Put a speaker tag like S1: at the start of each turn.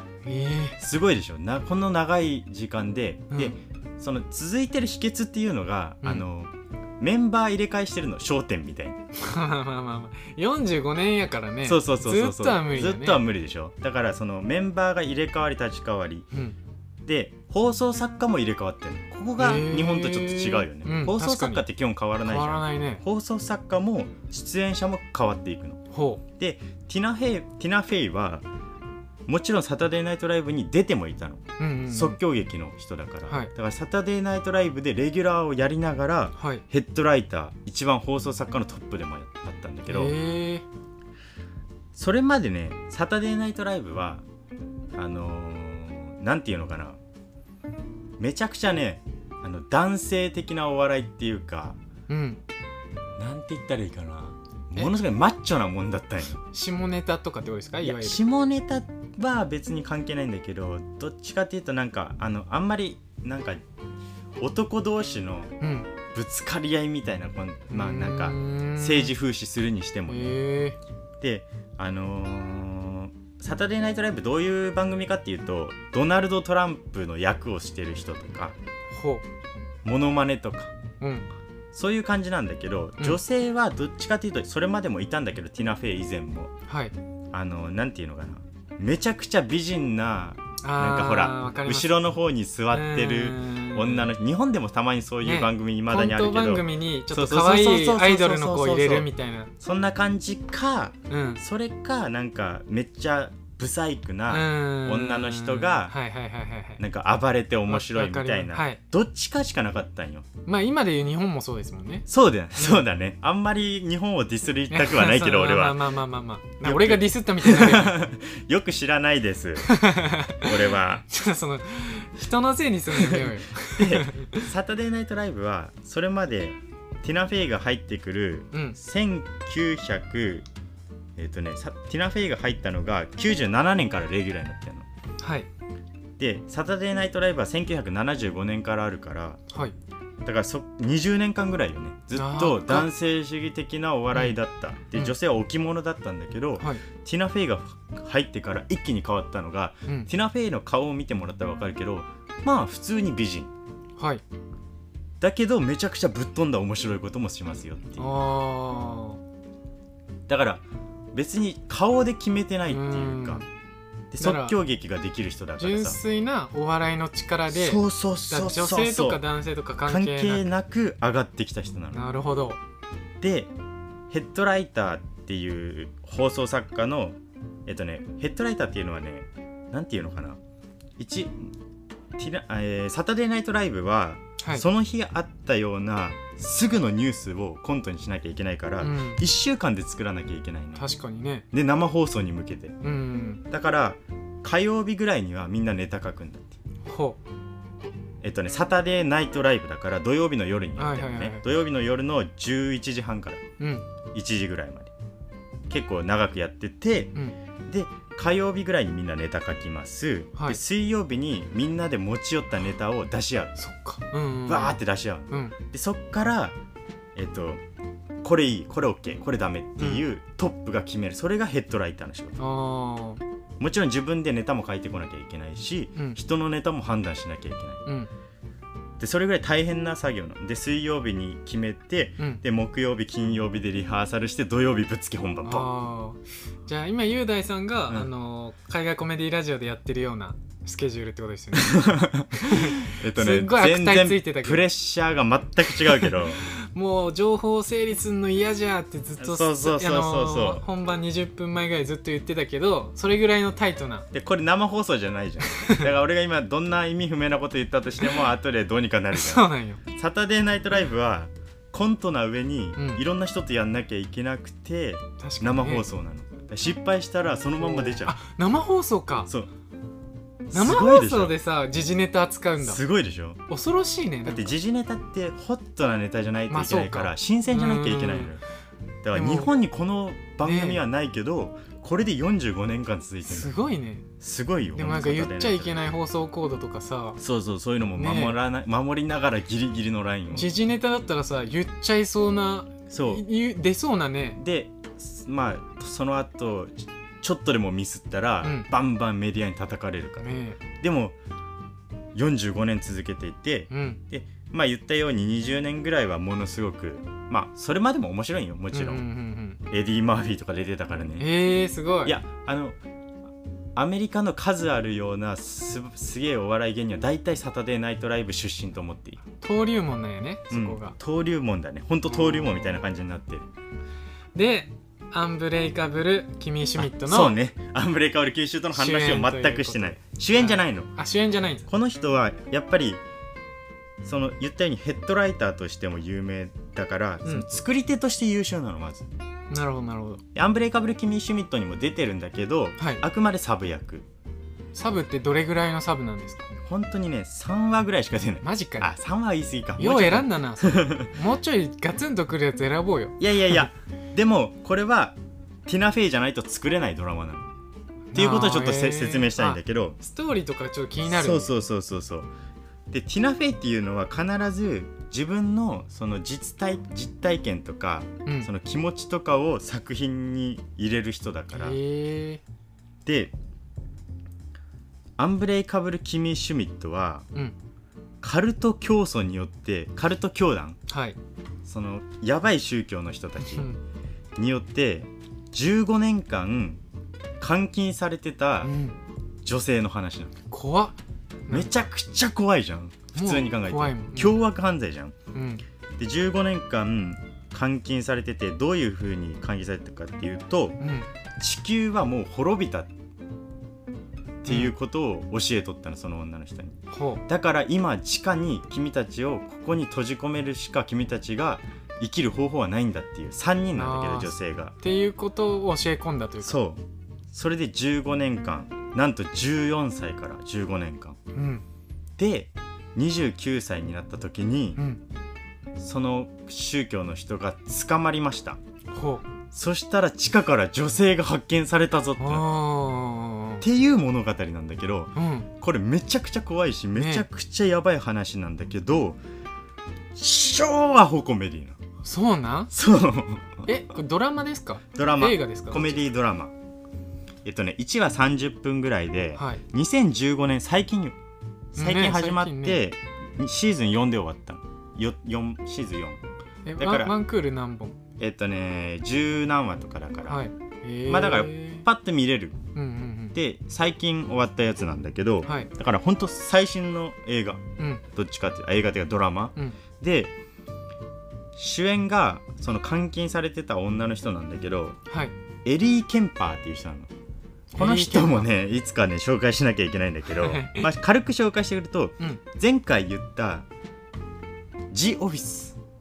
S1: ええ
S2: すごいでしょなこの長い時間で、
S1: うん
S2: でその続いてる秘訣っていうのが、
S1: うん
S2: あのメンバー入れ替えしてるの『笑点』みたいに、
S1: まあまあまあまあ45年やからね
S2: そうそうそうそう
S1: ずっとは無理だね
S2: ずっとは無理でしょだからそのメンバーが入れ替わり立ち替わり
S1: うん
S2: で放送作家も入れ替わってるのここが
S1: へー
S2: 日本とちょっと違うよね、
S1: うん
S2: 放送作家って基本変わ
S1: 変
S2: らないじ
S1: わら
S2: ゃん
S1: ないね
S2: 放送作家も出演者も変わっていくの
S1: ほ
S2: でティナ・フェイティナ・フェイはもちろん「サタデーナイトライブ」に出てもいたの、
S1: ううんうんうん
S2: 即興劇の人だから、
S1: はい
S2: だから「サタデーナイトライブ」でレギュラーをやりながら
S1: はい
S2: ヘッドライター一番放送作家のトップでもあったんだけど、
S1: へえ
S2: それまでね「サタデーナイトライブは」あのーなんていうのかなめちゃくちゃねあの男性的なお笑いっていうか
S1: うん
S2: なんて言ったらいいかな
S1: え
S2: ものすごいマッチョなもんだったんよ
S1: 下ネタとかってことですか
S2: い
S1: いわ
S2: や
S1: ゆる
S2: 下ネタは別に関係ないんだけどどっちかっていうとなんかあのあんまりなんか男同士の
S1: うん
S2: ぶつかり合いみたいなこんまあなんか
S1: か
S2: 政治風刺するにしてもね、
S1: へえ
S2: であのーサタデーナイトライブ」どういう番組かっていうとドナルド・トランプの役をしてる人とか
S1: ほ
S2: モノマネとか
S1: ううん
S2: そういう感じなんだけど
S1: うん
S2: 女性はどっちかっていうとそれまでもいたんだけど、ティナ・フェイ以前も
S1: はい
S2: あのなんていうのかなめちゃくちゃ美人な
S1: あー
S2: なんかほら
S1: わかります
S2: 後ろの方に座って
S1: う
S2: る
S1: ーん
S2: 女の日本でもたまにそういう
S1: ね
S2: 番組いまだにある
S1: コ
S2: け
S1: ント番
S2: ど、
S1: 組にちょっと可愛いアイドルの子を入れるみたいな
S2: そんな感じか
S1: うん
S2: それかなんかめっちゃブサイクな、女
S1: 女
S2: の人が
S1: はいはいはいはいはい
S2: なんか暴れて面白いみたいな、
S1: わかりますはい
S2: どっちかしかなかったんよ
S1: まあ今でいう日本もそうですもんね
S2: そうだそうだねあんまり日本をディスりたくはないけ
S1: そ
S2: ど
S1: う
S2: 俺は
S1: まあまあまあまあまあ
S2: よく
S1: 俺がディスったみたいになるよ
S2: よく知らないです 俺は
S1: ちょっとその人のせいにするのやめようよ
S2: で「サタデーナイトライブ」はそれまでティナ・フェイが入ってくる
S1: うん
S2: 1900えっ、とねさティナ・フェイが入ったのが97年からレギュラーになってるの
S1: はい
S2: で「サタデーナイトライブ」は1975年からあるから
S1: はい
S2: だからそ20年間ぐらいよねずっと男性主義的なお笑いだった
S1: う
S2: で
S1: ん
S2: 女性は置物だったんだけど、
S1: はい
S2: ティナ・フェイが入ってから一気に変わったのが
S1: うん
S2: ティナ・フェイの顔を見てもらったら分かるけどまあ普通に美人
S1: はい
S2: だけどめちゃくちゃぶっ飛んだ面白いこともしますよっていう
S1: あ
S2: だから別に顔で決めてないっていうかで
S1: だから
S2: 即興劇ができる人だ
S1: あ
S2: から
S1: 純
S2: さ
S1: 粋なお笑いの力で
S2: そうそうそうそう
S1: 女
S2: そう
S1: 性とか男性とか関
S2: 関
S1: 係な
S2: 係
S1: く
S2: なく上がってきた人なの
S1: なるほど
S2: でヘッドライターっていう放送作家のえっとねヘッドライターっていうのはねなんていうのかな一ティラ、えーサタデーナイトライブは、
S1: はい
S2: その日あったようなすぐのニュースをコントにしなきゃいけないから、
S1: うん
S2: 1週間で作らなきゃいけないの
S1: 確かにね
S2: で生放送に向けて
S1: うん
S2: だから火曜日ぐらいにはみんなネタ書くんだって
S1: ほ
S2: えっとねサタデーナイトライブだから土曜日の夜にやってるのね、
S1: はいはいはい
S2: 土曜日の夜の11時半から
S1: ううん
S2: 1時ぐらいまで結構長くやってて
S1: うん
S2: で火曜日ぐらいにみんなネタ書きます、
S1: はい
S2: で水曜日にみんなで持ち寄ったネタを出し合う
S1: そっかうんうん
S2: バーって出し合う
S1: うん
S2: でそっからえっとこれいいこれ OK これダメっていうトップが決めるそれがヘッドライターの仕事
S1: ああ
S2: もちろん自分でネタも書いてこなきゃいけないし、
S1: うん
S2: 人のネタも判断しなきゃいけない
S1: うん
S2: でそれぐらい大変な作業なんで水曜日に決めて
S1: うん
S2: で木曜日金曜日でリハーサルして土曜日ぶっつけ本番ボン
S1: あーじゃあ今雄大さんが、
S2: うん
S1: あの海外コメディラジオでやってるようなスケジュールってことですよね
S2: えっと
S1: す
S2: ね
S1: っごい悪
S2: 全
S1: 態ついてたけど
S2: 然プレッシャーが全く違 うけど
S1: もう情報整理すんの嫌じゃってずっと
S2: そうそうそうそうそう
S1: あの本番20分前ぐらいずっと言ってたけどそれぐらいのタイトな
S2: でこれ生放送じゃないじゃんだから俺が今どんな意味不明なこと言ったとしても後でどうにかなるじゃ
S1: そ
S2: ん
S1: うなんよ
S2: サタデーナイトライブはコントな上に
S1: うん
S2: いろんな人とやんなきゃいけなくて
S1: 確かにね、
S2: 生放送なの、失敗したらそのまんま出ちゃ
S1: あ生放送か
S2: うそう
S1: 生
S2: すごい
S1: 放
S2: でし
S1: 送
S2: ょ
S1: でさ時事ネタ扱うんだ
S2: すごいでしょ
S1: 恐ろしいね
S2: だ
S1: な
S2: っ
S1: ん
S2: て
S1: か
S2: 時事ネタってホットなネタじゃないといけないから、
S1: まあそうか
S2: 新鮮じゃなきゃいけないのよだから
S1: でも
S2: 日本にこの番組はないけど、これで45年間続いてる
S1: すごいね
S2: すごいよ
S1: でもなんか言っちゃいけ
S2: い
S1: ない放送コードとかさ
S2: そうそうそういうのも守らない、守りながらギリギリのラインを
S1: 時事ネタだったらさ言っちゃいそうな
S2: そう
S1: い出そうなね
S2: ですまあその後ちちょっとでもミスったら、
S1: うん
S2: バンバンメディアに叩かれるから、
S1: ね
S2: でも45年続けていて、
S1: うん
S2: まあ言ったように20年ぐらいはものすごくまあそれまでも面白いよもちろん、
S1: うんうんうん
S2: エディ・マーフィーとか出てたから
S1: うん
S2: ね
S1: えー、すごい
S2: いやあのアメリカの数あるようなすすげえお笑い芸人は大体サタデーナイトライブ出身と思っていい
S1: 登竜門なんやねそこが
S2: うん、、登竜門だねほんと登竜門みたいな感じになってる
S1: でアンブレイカブルキミー・シュミットの
S2: そうね アンブレイカール九州との話を全くしてない主演じゃないの、
S1: あ主演じゃないんです
S2: この人はやっぱりその言ったようにヘッドライターとしても有名だから、
S1: うん
S2: その作り手として優秀なのまず
S1: なるほどなるほど
S2: アンブレイカブル・キミー・シュミットにも出てるんだけど、
S1: はい
S2: あくまでサブ役
S1: サブってどれぐらいのサブなんですか
S2: 本当にね3話ぐらいしか出ない
S1: マジかよ
S2: あ3話は言い過ぎか
S1: よう選んだ
S2: だ
S1: なそ れもうちょいガツンとくるやつ選ぼうよ
S2: いやいやいやでもこれはティナ・フェイじゃないと作れないドラマなのっていうことをちょっとせ、
S1: あー
S2: 説明したいんだけど
S1: あストーリーとかちょっと気になる
S2: そうそうそうそうそうでティナ・フェイっていうのは必ず自分のその実体実体験とか
S1: うん、
S2: その気持ちとかを作品に入れる人だから、
S1: へえ
S2: でアンブレイカブル・キミー・シュミットは
S1: うん
S2: カルト教祖によってカルト教団
S1: はい、
S2: そのやばい宗教の人たち
S1: うん
S2: によって15年間監禁されてた
S1: うん、
S2: 女性の話なの
S1: 怖っ
S2: めちゃくちゃ怖いじゃん普通に考え
S1: もう
S2: て
S1: 怖いもん
S2: 凶悪犯罪じゃん
S1: うん
S2: で15年間監禁されててどういうふうに監禁されてたかっていうと
S1: うん
S2: 地球はもう滅びたっていうことを教えとったのその女の人に
S1: ほ
S2: だから今地下に君たちをここに閉じ込めるしか君たちが生きる方法はないんだっていう3人なんだけ
S1: あ
S2: ど
S1: ー
S2: 女性が
S1: うっていうことを教え込んだというか
S2: そうそれで15年間なんと14歳から15年間
S1: うん
S2: で29歳になった時に
S1: うん
S2: その宗教の人が捕まりました
S1: ほう
S2: そしたら地下から女性が発見されたぞってなっ
S1: あ
S2: ていう物語なんだけど
S1: あうん
S2: これめちゃくちゃ怖いしめちゃくちゃやばい話なんだけど、超アホコメディなの
S1: そうなん
S2: そう
S1: えこれドラマですか
S2: ドラマ
S1: 映画ですか
S2: コメディドラマえっとね1話30分ぐらいで、
S1: はい
S2: 2015年最近よ最
S1: ね
S2: 近始まって、
S1: 最近
S2: シーズン4で終わったのよ四シーズン4
S1: え
S2: だから
S1: ワンワンクール何本
S2: えっとね十何話とかだから、
S1: はいえー
S2: まあだから
S1: うん
S2: パッと見れる
S1: うんうん
S2: で最近終わったやつなんだけど、
S1: はい
S2: だからほんと最新の映画
S1: うん
S2: どっちかっていうあ映画っていうかドラマ
S1: うん
S2: で主演がその監禁されてた女の人なんだけど
S1: はい
S2: エリー・ケンパーっていう人なのこの人もねいつかね紹介しなきゃいけないんだけど、 まあ、軽く紹介してくると
S1: うん
S2: 前回言った「ジ・オフィス